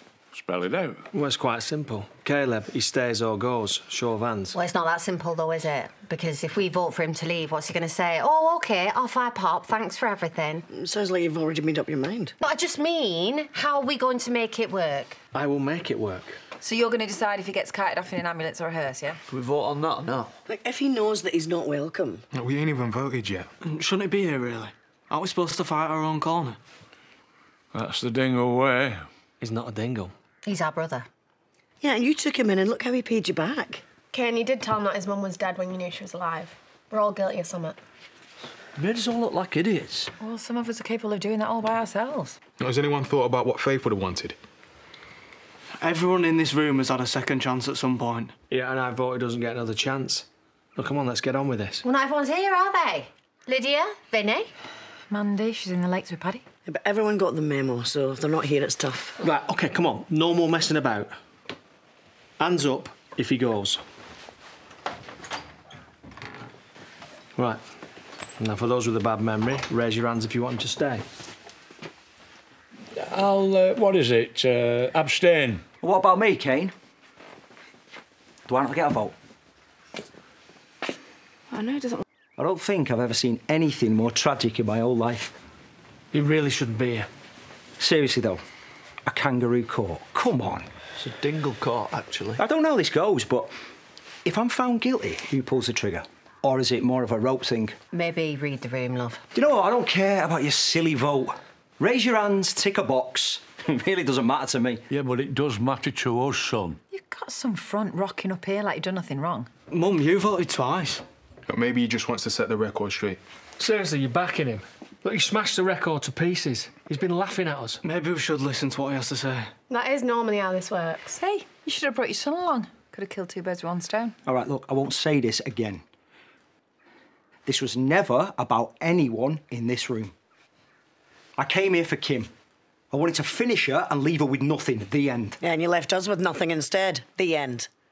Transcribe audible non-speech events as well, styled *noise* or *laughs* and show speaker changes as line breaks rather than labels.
spell it out.
Well, it's quite simple. Caleb, he stays or goes. Show of hands.
Well, it's not that simple, though, is it? Because if we vote for him to leave, what's he going to say? Oh, OK, off I pop, thanks for everything.
Sounds like you've already made up your mind.
But I just mean, how are we going to make it work?
I will make it work.
So you're going to decide if he gets carted off in an ambulance or a hearse, yeah?
Do we vote on that or no?
Like, if he knows that he's not welcome,
We ain't even voted yet.
Mm, shouldn't it be here, really? Aren't we supposed to fight our own corner?
That's the Dingle way.
He's not a Dingle.
He's our brother.
yeah, and you took him in and look how he paid you back.
Cain, you did tell him that his mum was dead when you knew she was alive. We're all guilty of something.
Made us all look like idiots.
Well, some of us are capable of doing that all by ourselves.
Has anyone thought about what Faith would have wanted?
Everyone in this room has had a second chance at some point.
Yeah, and I vote he doesn't get another chance. Look, come on, let's get on with this.
Well, not everyone's here, are they? Lydia? Vinny?
Mandy, she's in the lakes with Paddy.
Yeah, but everyone got the memo, so if they're not here, it's tough.
Right, okay, come on. No more messing about. Hands up if he goes. Right. Now, for those with a bad memory, raise your hands if you want him to stay.
I'll, uh, what is it? Uh, abstain.
What about me, Cain? Do I not get a vote?
I know he doesn't.
I don't think I've ever seen anything more tragic in my whole life.
He really shouldn't be here.
Seriously, though, a kangaroo court. Come on.
It's a Dingle court, actually.
I don't know how this goes, but if I'm found guilty, who pulls the trigger? Or is it more of a rope thing?
Maybe read the room, love.
Do you know what? I don't care about your silly vote. Raise your hands, tick a box. It *laughs* really doesn't matter to me.
Yeah, but it does matter to us, son.
You've got some front rocking up here like you've done nothing wrong.
Mum, you voted twice.
Or maybe he just wants to set the record straight.
Seriously, you're backing him. Look, he smashed the record to pieces. He's been laughing at us.
Maybe we should listen to what he has to say.
That is normally how this works.
Hey, you should have brought your son along. Could have killed two birds with one stone.
All right, look, I won't say this again. This was never about anyone in this room. I came here for Kim. I wanted to finish her and leave her with nothing. The end.
Yeah, and you left us with nothing instead. The end.